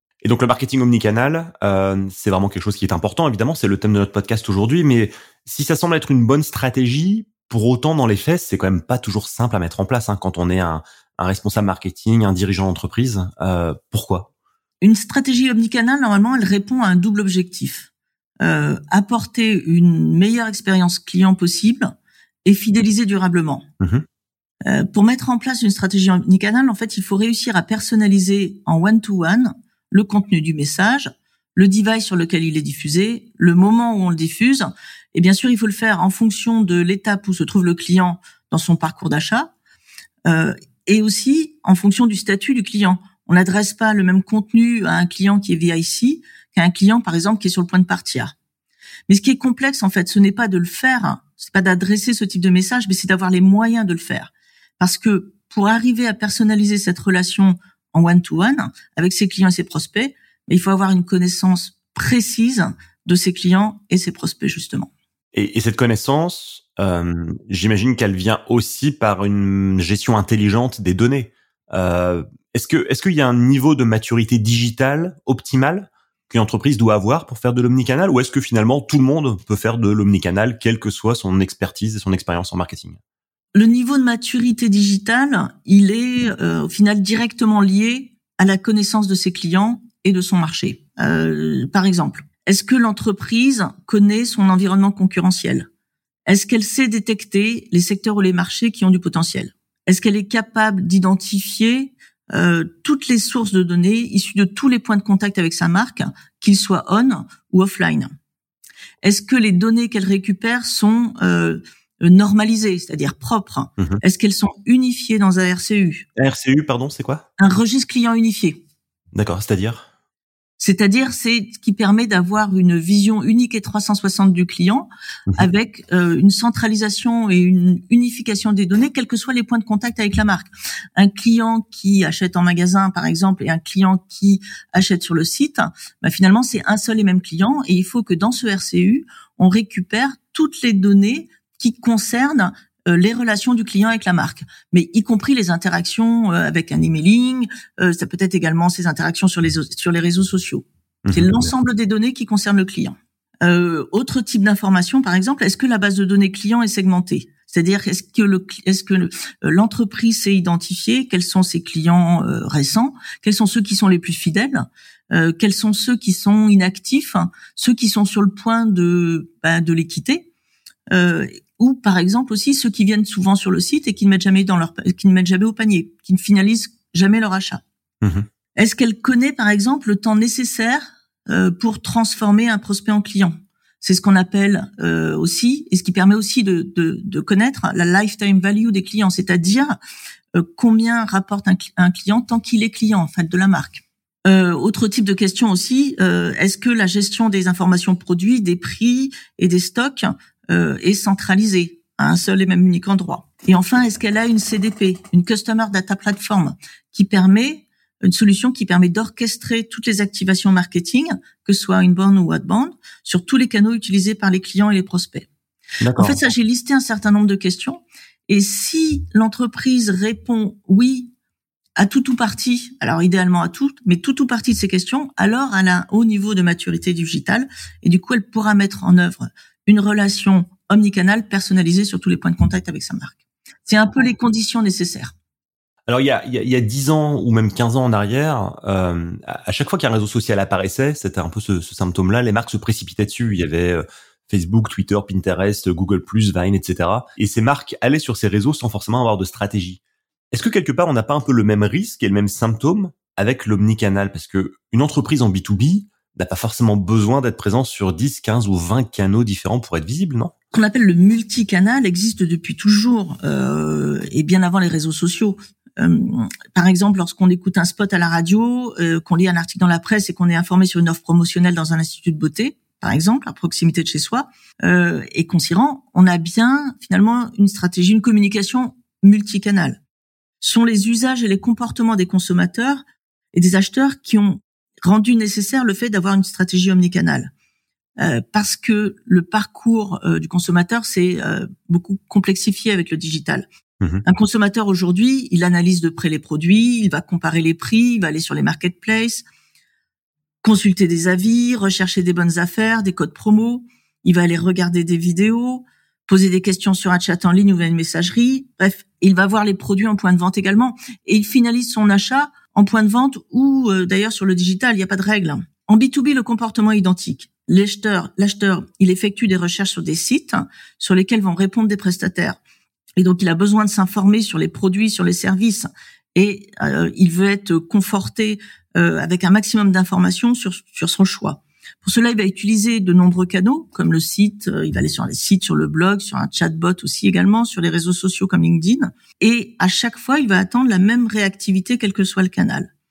Et donc le marketing omnicanal, euh, c'est vraiment quelque chose qui est important, évidemment, c'est le thème de notre podcast aujourd'hui, mais si ça semble être une bonne stratégie, pour autant dans les faits, c'est quand même pas toujours simple à mettre en place hein, quand on est un, responsable marketing, un dirigeant d'entreprise. Euh, pourquoi? Une stratégie omnicanal, normalement, elle répond à un double objectif. Euh, apporter une meilleure expérience client possible et fidéliser durablement. Mhm. Euh, pour mettre en place une stratégie omnicanal, en fait, il faut réussir à personnaliser en one-to-one le contenu du message, le device sur lequel il est diffusé, le moment où on le diffuse. Et bien sûr, il faut le faire en fonction de l'étape où se trouve le client dans son parcours d'achat euh, et aussi en fonction du statut du client. On n'adresse pas le même contenu à un client qui est VIC un client, par exemple, qui est sur le point de partir. Mais ce qui est complexe, en fait, ce n'est pas de le faire, c'est pas d'adresser ce type de message, mais c'est d'avoir les moyens de le faire. Parce que pour arriver à personnaliser cette relation en one-to-one avec ses clients et ses prospects, il faut avoir une connaissance précise de ses clients et ses prospects, justement. Et, cette connaissance, euh, j'imagine qu'elle vient aussi par une gestion intelligente des données. Euh, est-ce est-ce qu'il y a un niveau de maturité digitale optimal qu'une entreprise doit avoir pour faire de l'omnicanal ou est-ce que finalement tout le monde peut faire de l'omnicanal quelle que soit son expertise et son expérience en marketing? Le niveau de maturité digitale, il est euh, au final directement lié à la connaissance de ses clients et de son marché. Euh, par exemple, est-ce que l'entreprise connaît son environnement concurrentiel? Est-ce qu'elle sait détecter les secteurs ou les marchés qui ont du potentiel? Est-ce qu'elle est capable d'identifier euh, toutes les sources de données issues de tous les points de contact avec sa marque, qu'ils soient on ou offline. Est-ce que les données qu'elle récupère sont euh, normalisées, c'est-à-dire propres? Mhm. Est-ce qu'elles sont unifiées dans un RCU Un RCU, pardon, c'est quoi? Un registre client unifié. D'accord, c'est-à-dire? C'est-à-dire, c'est ce qui permet d'avoir une vision unique et 360 du client, mhm. avec euh, une centralisation et une unification des données, quels que soient les points de contact avec la marque. Un client qui achète en magasin, par exemple, et un client qui achète sur le site, bah, finalement, c'est un seul et même client, et il faut que dans ce RCU, on récupère toutes les données qui concernent les relations du client avec la marque, mais y compris les interactions euh, avec un emailing, euh, ça peut être également ses interactions sur les sur les réseaux sociaux. C'est mhm. l'ensemble des données qui concernent le client. autre type d'information, par exemple, est-ce que la base de données client est segmentée? C'est-à-dire est-ce que le est-ce que l'entreprise s'est identifiée? Quels sont ses clients récents? Quels sont ceux qui sont les plus fidèles? Quels sont ceux qui sont inactifs? Ceux qui sont sur le point de bah, de les quitter? Ou par exemple aussi ceux qui viennent souvent sur le site et qui ne mettent jamais dans leur qui ne mettent jamais au panier, qui ne finalisent jamais leur achat. Mhm. Est-ce qu'elle connaît par exemple le temps nécessaire euh, pour transformer un prospect en client? C'est ce qu'on appelle euh, aussi et ce qui permet aussi de, de, de connaître la lifetime value des clients, c'est-à-dire euh, combien rapporte un, un client tant qu'il est client en fait de la marque. Euh, autre type de question aussi, euh, est-ce que la gestion des informations produits, des prix et des stocks euh, est centralisée à un seul et même unique endroit. Et enfin, est-ce qu'elle a une CDP, une Customer Data Platform, qui permet une solution qui permet d'orchestrer toutes les activations marketing, que ce soit inbound ou outbound, sur tous les canaux utilisés par les clients et les prospects? En fait, ça, j'ai listé un certain nombre de questions. Et si l'entreprise répond oui à tout ou partie, alors idéalement à tout, mais tout ou partie de ces questions, alors elle a un haut niveau de maturité digitale et du coup, elle pourra mettre en œuvre une relation omnicanale personnalisée sur tous les points de contact avec sa marque. C'est un peu les conditions nécessaires. Alors il y a, il y a 10 ans ou même 15 ans en arrière, euh, à chaque fois qu'un réseau social apparaissait, c'était un peu ce, ce symptôme-là, les marques se précipitaient dessus. Il y avait euh, Facebook, Twitter, Pinterest, Google+, Vine, etc. Et ces marques allaient sur ces réseaux sans forcément avoir de stratégie. Est-ce que quelque part on n'a pas un peu le même risque et le même symptôme avec l'omnicanal? Parce que une entreprise en B2B, n'a pas forcément besoin d'être présent sur 10, 15 ou 20 canaux différents pour être visible, non? Qu'on appelle le multicanal existe depuis toujours euh, et bien avant les réseaux sociaux. Euh, par exemple, lorsqu'on écoute un spot à la radio, euh, qu'on lit un article dans la presse et qu'on est informé sur une offre promotionnelle dans un institut de beauté, par exemple, à proximité de chez soi, euh, et qu'on s'y rend, on a bien finalement une stratégie, une communication multicanal. Ce sont les usages et les comportements des consommateurs et des acheteurs qui ont rendu nécessaire le fait d'avoir une stratégie omnicanale. Euh, parce que le parcours euh, du consommateur s'est euh, beaucoup complexifié avec le digital. Mhm. Un consommateur aujourd'hui, il analyse de près les produits, il va comparer les prix, il va aller sur les marketplaces, consulter des avis, rechercher des bonnes affaires, des codes promo, il va aller regarder des vidéos, poser des questions sur un chat en ligne ou une messagerie. Bref, il va voir les produits en point de vente également et il finalise son achat en point de vente ou euh, d'ailleurs sur le digital, il n'y a pas de règle. En B2B, le comportement est identique. L'acheteur, il effectue des recherches sur des sites sur lesquels vont répondre des prestataires. Et donc, il a besoin de s'informer sur les produits, sur les services, et euh, il veut être conforté euh, avec un maximum d'informations sur, sur son choix. Pour cela, il va utiliser de nombreux canaux, comme le site, euh, il va aller sur les sites, sur le blog, sur un chatbot aussi également, sur les réseaux sociaux comme LinkedIn. Et à chaque fois, il va attendre la même réactivité, quel que soit le canal.